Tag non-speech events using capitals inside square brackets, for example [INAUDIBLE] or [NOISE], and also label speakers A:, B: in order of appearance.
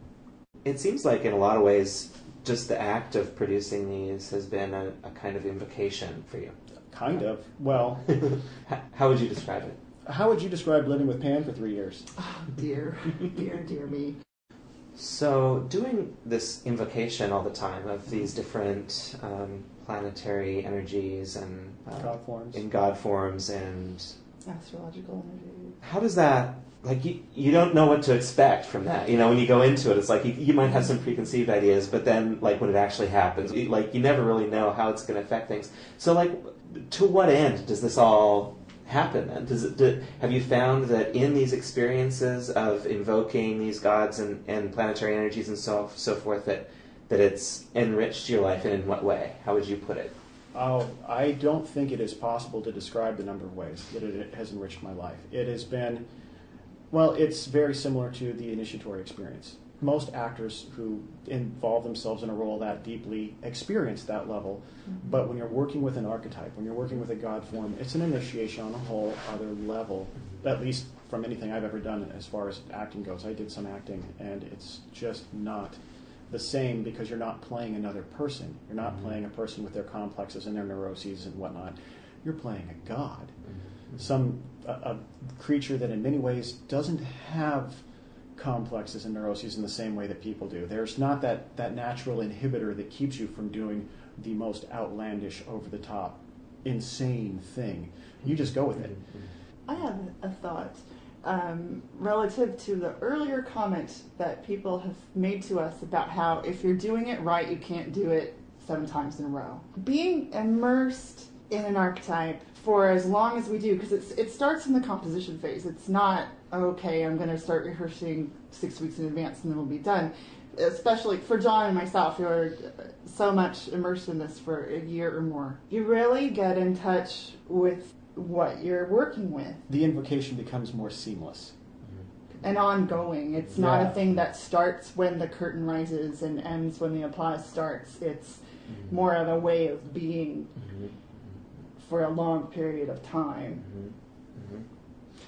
A: It seems like, in a lot of ways, just the act of producing these has been a, a kind of invocation for you.
B: kind of well [LAUGHS]
A: How would you describe it?
B: how would you describe living with pan for three years
C: Oh, dear, dear, dear me.
A: So, doing this invocation all the time of these different um, planetary energies and uh,
B: God forms.
A: in God forms, and
C: Astrological energy.
A: how does that like you, you don't know what to expect from that you know when you go into it it's like you, you might have some preconceived ideas but then like when it actually happens you, like you never really know how it's going to affect things so like to what end does this all happen then does it do, have you found that in these experiences of invoking these gods and, and planetary energies and so so forth that that it's enriched your life, and in what way? How would you put it?
B: Oh, I don't think it is possible to describe the number of ways that it has enriched my life. It has been, well, it's very similar to the initiatory experience. Most actors who involve themselves in a role that deeply experience that level, mm-hmm. but when you're working with an archetype, when you're working with a god form, it's an initiation on a whole other level, at least from anything I've ever done as far as acting goes. I did some acting, and it's just not the same because you're not playing another person. You're not
A: Mhm.
B: playing a person with their complexes and their neuroses and whatnot. You're playing a god,
A: Mm-hmm.
B: some a, a creature that in many ways doesn't have complexes and neuroses in the same way that people do. There's not that, that natural inhibitor that keeps you from doing the most outlandish, over the top, insane thing. You just go with it.
C: I have a thought um, relative to the earlier comment that people have made to us about how if you're doing it right, you can't do it seven times in a row. Being immersed in an archetype for as long as we do, because it starts in the composition phase. It's not, okay, I'm going to start rehearsing six weeks in advance and then we'll be done. Especially for Jon and myself, who are so much immersed in this for a year or more. You really get in touch with what you're working with
B: The invocation becomes more seamless.
C: and ongoing. It's not
B: Yeah.
C: a thing that starts when the curtain rises and ends when the applause starts. It's
A: Mm-hmm.
C: more of a way of being for a long period of time.
A: Mm-hmm.